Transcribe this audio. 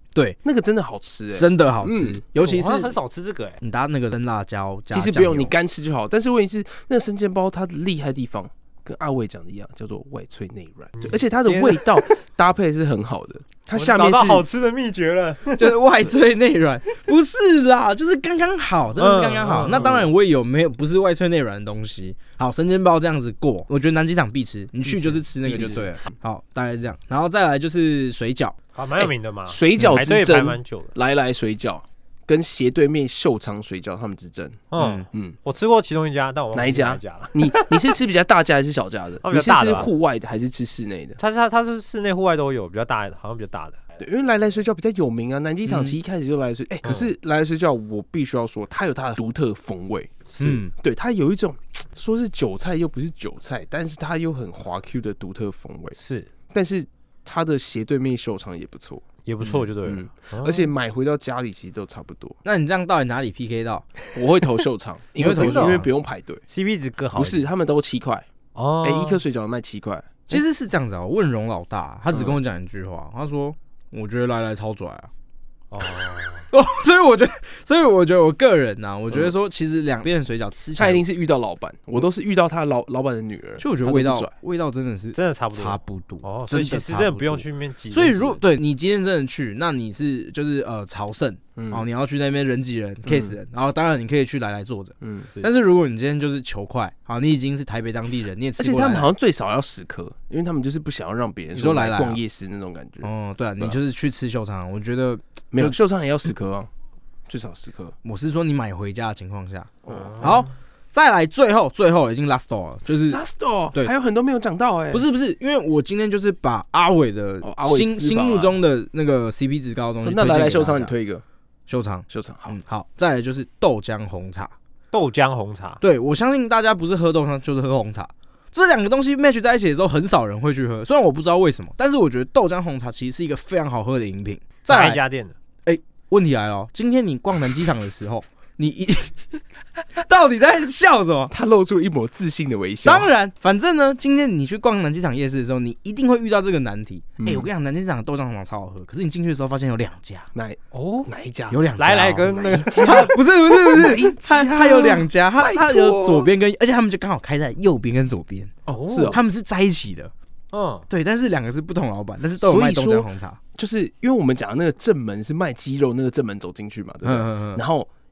对，那个真的好吃哎、真的好吃嗯，尤其是我好像很少吃这个哎。你搭那个生辣椒加其实不酱用油你干吃就好，但是问题是，那个生煎包它的厉害地方跟阿伟讲的一样，叫做外脆内软，对，而且它的天啊味道搭配是很好的，嗯 它我下找面到好是吃的秘诀了。 就是外脆内软，不是啦，就是刚刚好，真的是刚刚好。嗯嗯那当然我也有没有不是外脆内软的东西。好，生煎包这样子过，我觉得南机场必吃，你去就是吃那个就对了。好，大概这样，然后再来就是水饺，好，蛮有名的嘛。水饺排之队排争，蛮久的。来来水饺跟斜对面秀昌水饺他们之争，嗯嗯，嗯，我吃过其中一家，但我忘记哪一家哪一家了。你你是吃比较大家还是小 家的它？比你较是大的吃吧户外的还是吃室内的？它是它它是室内户外都有，比较大的，好像比较大的。对，因为来来水饺比较有名啊，南机场嗯其实一开始就来来水，哎、可是来来水饺我必须要说，它有它的独特风味，嗯，对，它有一种说是韭菜又不是韭菜，但是它又很滑 Q 的独特风味，是但是它的斜对面秀场也不错，也不错，就对了嗯。，而且买回到家里其实都差不多，那你这样到底哪里 PK 到？我会投秀 场，因为你会投秀场因为不用排队， CP 值更好一不点。是他们都七块，哦，哎、一颗水饺卖七块，其实是这样子啊，我问荣老大，他只跟我讲一句话，他说我觉得来来超拽啊。哦，哦， 所以我觉得，所以我觉得我个人呢、我觉得说其实两边的水饺吃起他来一，定是遇到老板，我都是遇到他老老板的女儿，就我觉得她都味不道拽味道真的是真的差不多差。不多哦，所真以的其实差真的不不用多去面挤。所以如果对你今天真的去，那你是就是呃朝圣、嗯哦，你要去那边人挤人、kiss 人，然后当然你可以去来来坐着。嗯，对但是如果你今天就是求快，好，你已经是台北当地人，你也而吃且过来他来们好像最少要十颗，因为他们就是不想要让别人你说来来啊逛夜市那种感觉，哦，对啊，对你啊就是去吃秀场，我觉得没有就秀场也要十颗啊，最少十颗。我是说你买回家的情况下，嗯哦好，再来最后最后已经 last door 了，就是 Last door，对还有很多没有讲到哎、不是不是，因为我今天就是把阿伟的哦阿伟心私房心啊目中的那个 CP 值高的东说西，那来来秀场，你推荐给大家。推一个修长。修长好，嗯，好，再来就是豆浆红茶。豆浆红茶，对我相信大家不是喝豆浆就是喝红茶，这两个东西 match 在一起的时候，很少人会去喝。虽然我不知道为什么，但是我觉得豆浆红茶其实是一个非常好喝的饮品。再哪一来，家店的？问题来了哦，今天你逛南机场的时候，你一 到底在笑什么？他露出了一抹自信的微笑。啊当然，反正呢，今天你去逛南机场夜市的时候，你一定会遇到这个难题。哎、嗯我跟你讲，南机场的豆浆红茶超好喝，可是你进去的时候发现有两家，哪哦，哪一家？有两家、来来 跟那个他不是不是不哪一是，家他他有两家，他拜托他有左边跟，而且他们就刚好开在右边跟左边， 哦是哦他们是在一起的。嗯，对，但是两个是不同老板，但是都有所以卖豆说浆红茶。就是因为我们讲的那个正门是卖鸡肉那个正门走进去嘛，对不对？嗯嗯嗯，然后